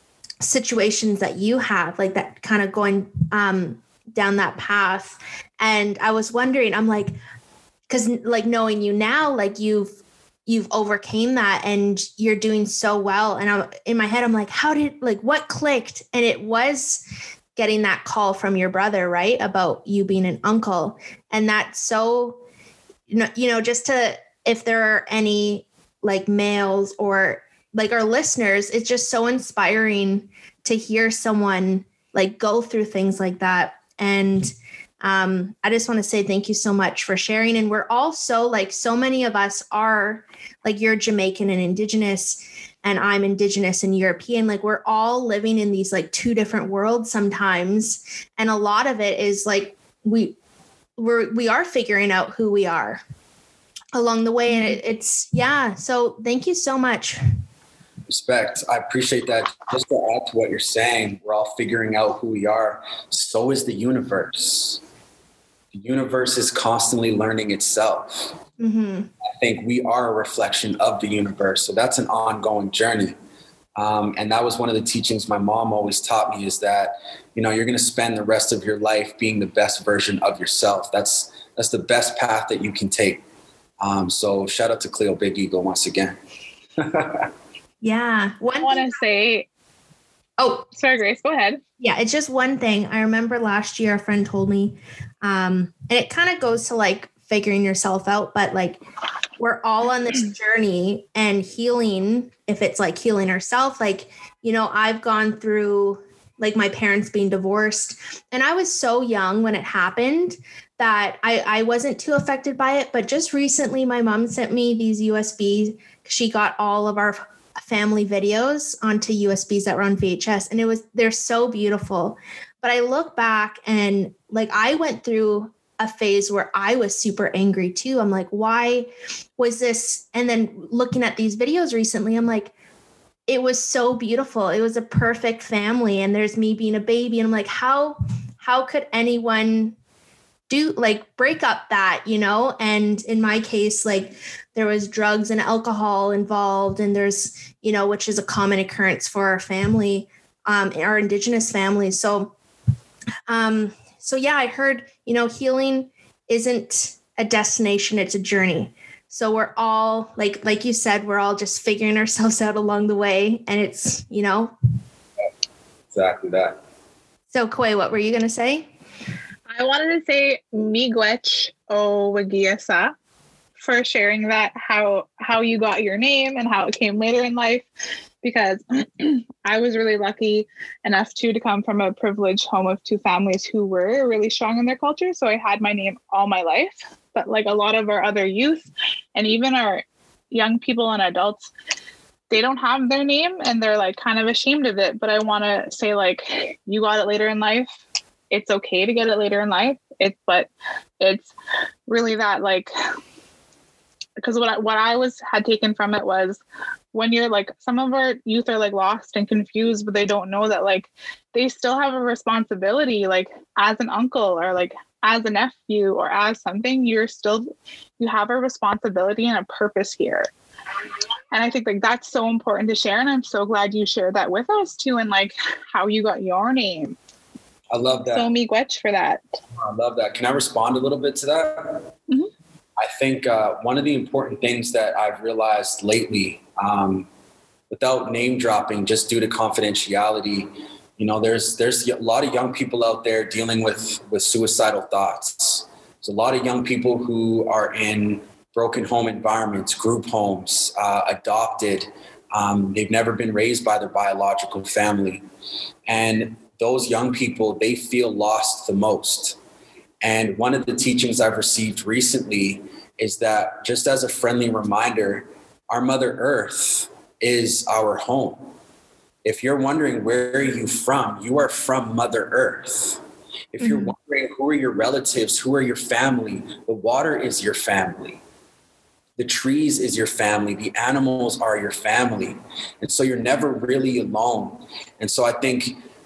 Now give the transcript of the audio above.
situations that you have like that kind of going um, down that path and i was wondering i'm like because like knowing you now like you've you've overcame that and you're doing so well. And i'm in my head i'm like how did like what clicked? And it was getting that call from your brother right? About you being an uncle. And that's so you know, you know just to if there are any like males or like our listeners it's just so inspiring to hear someone like go through things like that. And um, I just want to say thank you so much for sharing. And we're all so like so many of us are like you're Jamaican and indigenous and I'm indigenous and European. Like we're all living in these like two different worlds sometimes. And a lot of it is like we we're we are figuring out who we are along the way. And it, it's yeah. So thank you so much. Respect. I appreciate that. Just to add to what you're saying, we're all figuring out who we are. So is the universe the universe is constantly learning itself. Mm-hmm. I think we are a reflection of the universe. So that's an ongoing journey. Um, and that was one of the teachings my mom always taught me is that, you know, you're going to spend the rest of your life being the best version of yourself. That's, that's the best path that you can take. Um, so shout out to Cleo Big Eagle once again. yeah. One I want to say, oh, sorry, Grace, go ahead. Yeah, it's just one thing. I remember last year a friend told me, um, and it kind of goes to like figuring yourself out, but like we're all on this journey and healing. If it's like healing ourselves, like, you know, I've gone through like my parents being divorced, and I was so young when it happened that I, I wasn't too affected by it. But just recently, my mom sent me these USB. She got all of our family videos onto USBs that were on VHS and it was they're so beautiful. But I look back and like I went through a phase where I was super angry too. I'm like, why was this? And then looking at these videos recently, I'm like, it was so beautiful. It was a perfect family. And there's me being a baby. And I'm like, how how could anyone do like break up that, you know? And in my case, like there was drugs and alcohol involved and there's you know which is a common occurrence for our family um our indigenous families. So um so yeah i heard you know healing isn't a destination it's a journey. So we're all like like you said we're all just figuring ourselves out along the way and it's you know. Exactly that. So Koi, what were you going to say? I wanted to say Miigwech Owagiasa for sharing that how how you got your name and how it came later in life because I was really lucky enough too to come from a privileged home of two families who were really strong in their culture. So I had my name all my life. But like a lot of our other youth and even our young people and adults, they don't have their name and they're like kind of ashamed of it. But I want to say, like, you got it later in life. It's okay to get it later in life. It's, but it's really that like, because what I, what I was had taken from it was when you're like some of our youth are like lost and confused but they don't know that like they still have a responsibility like as an uncle or like as a nephew or as something you're still you have a responsibility and a purpose here and i think like that's so important to share and i'm so glad you shared that with us too and like how you got your name I love that. so miigwech for that I love that. Can I respond a little bit to that? I think uh, one of the important things that I've realized lately, um, without name dropping, just due to confidentiality, you know, there's there's a lot of young people out there dealing with with suicidal thoughts. There's a lot of young people who are in broken home environments, group homes, uh, adopted. Um, they've never been raised by their biological family, and those young people they feel lost the most. And one of the teachings I've received recently is that just as a friendly reminder, our Mother Earth is our home. If you're wondering where are you from, you are from Mother Earth. If you're Mhm. wondering who are your relatives, who are your family, the water is your family. The trees is your family, the animals are your family. And so you're never really alone. And so I think